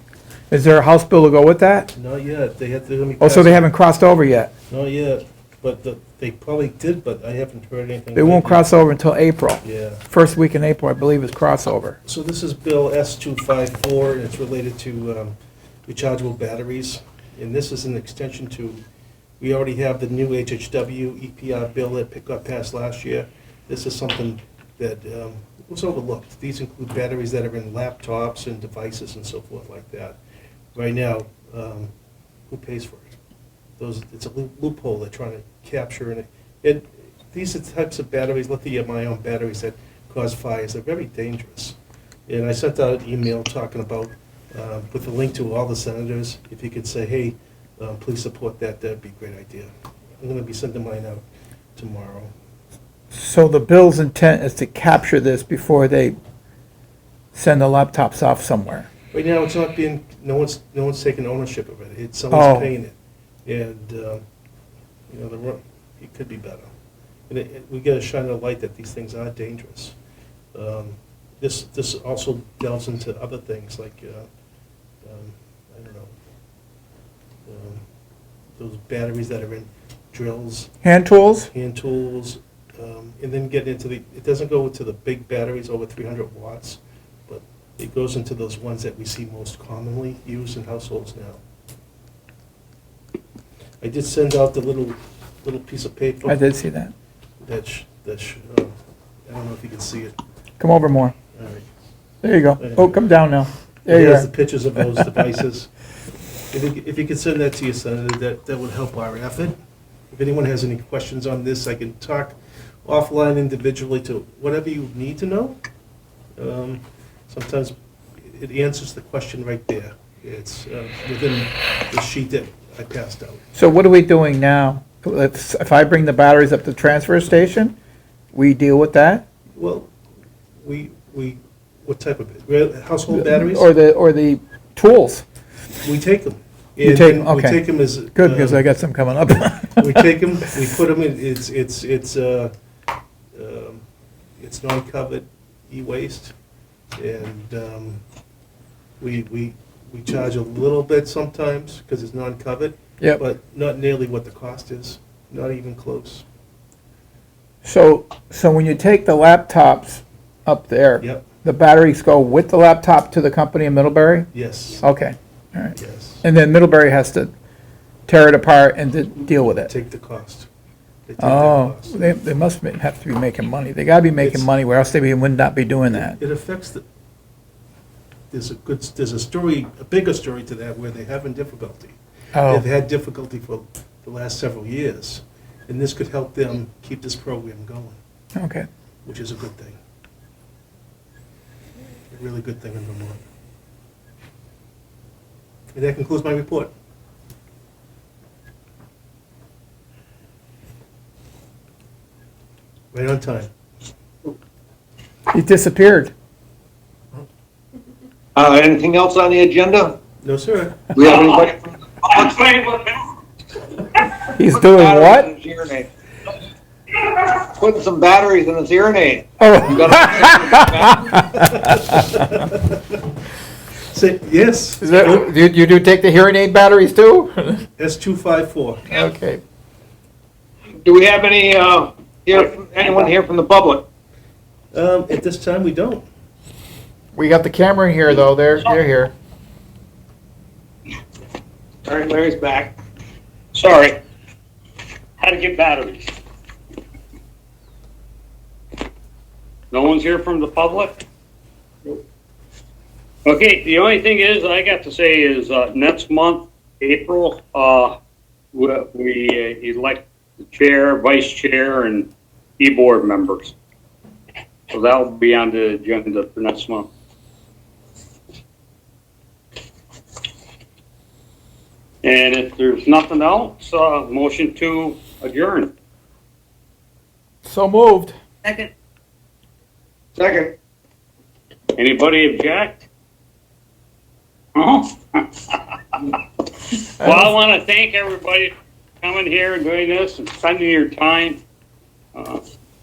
Is there a House bill to go with that? Not yet. They had, they're gonna be. Oh, so passing- they haven't crossed over yet. Not yet, but the- they probably did, but I haven't heard anything. They won't lately. cross over until April. Yeah. First week in April, I believe, is crossover. So this is Bill S-254, and it's related to um, rechargeable batteries. And this is an extension to, we already have the new HHW EPR E bill that pick- got passed last year. This is something that um, was overlooked. These include batteries that are in laptops and devices and so forth like that. Right now, um, who pays for it? Those, it's a loo- loophole they're trying to capture, and it, these are types of batteries, lithium-ion batteries that cause fires, they're very dangerous. And I sent out an email talking about, uh, with a link to all the senators, if you could say, hey, uh, please support that, that'd be a great idea. I'm gonna be sending mine out tomorrow. So the bill's intent is to capture this before they send the laptops off somewhere. Right now, it's not being, no one's, no one's taking ownership of it, it's, someone's Oh. paying it. And, uh, you know, the, ro- it could be better. And it- it, we gotta shine a light that these things are dangerous. Um, This, this also delves into other things, like, uh, um, I don't know, um, those batteries that are in drills, Hand tools? hand tools, um, and then get into the, it doesn't go into the big batteries over 300 watts, but it goes into those ones that we see most commonly used in households now. I did send out the little, little piece of paper. I did see that. That, sh- that, sh- uh, I don't know if you can see it. Come over more. All right. There you go. Oh, come down now. There you There's the are. pictures of those devices. If you, if you could send that to your senator, that, that would help our effort. If anyone has any questions on this, I can talk offline individually to whatever you need to know. Um, Sometimes it answers the question right there. It's uh, within the sheet that I passed out. So what are we doing now? If, if I bring the batteries up to the transfer station, we deal with that? Well, we, we, what type of, it? household batteries? Or the, or the tools? We take them. You take And 'em, We okay. take them as. Good, because um, I got some coming up. We take them, we put them in, it's, it's, it's, uh, um, it's non-covered e-waste, and, um, we, we, we charge a little bit sometimes, because it's non-covered, Yep. but not nearly what the cost is, not even close. So, so when you take the laptops up there? Yep, The batteries go with the laptop to the company in Middlebury? yes, Okay, all right. yes, And then Middlebury has to tear it apart and to deal with it? take the cost. They take that Oh, cost. they, they must ma- have to be making money. They gotta be making It's- money, where else they would not be doing that. It affects the, there's a good, there's a story, a bigger story to that, where they're having difficulty. They've Oh, had difficulty for the last several years, and this could help them keep this program going, okay. which is a good thing. A really good thing in Vermont. And that concludes my report. Right on time. He disappeared. Uh, anything else on the agenda? No, sir. We have anybody? I'll tell you what, He's doing what? Putting some batteries in his hearing aid. You Oh, Say, yes, is that, you, you do take the hearing aid batteries too? S two five four. Okay. Do we have any, uh, here, anyone here from the public? Um, at this time, we don't. We got the camera here though, they're, they're here. All right, Larry's back. sorry. How to get batteries. No one's here from the public? Okay, the only thing is, I got to say is, uh, next month, April, uh, we, we uh, elect the chair, vice chair, and e-board members. So that'll be on the agenda for next month. And if there's nothing else, uh, motion to adjourn. So moved. Second. Second. Anybody object? No? Well, I want to thank everybody for coming here and doing this and spending your time. Uh,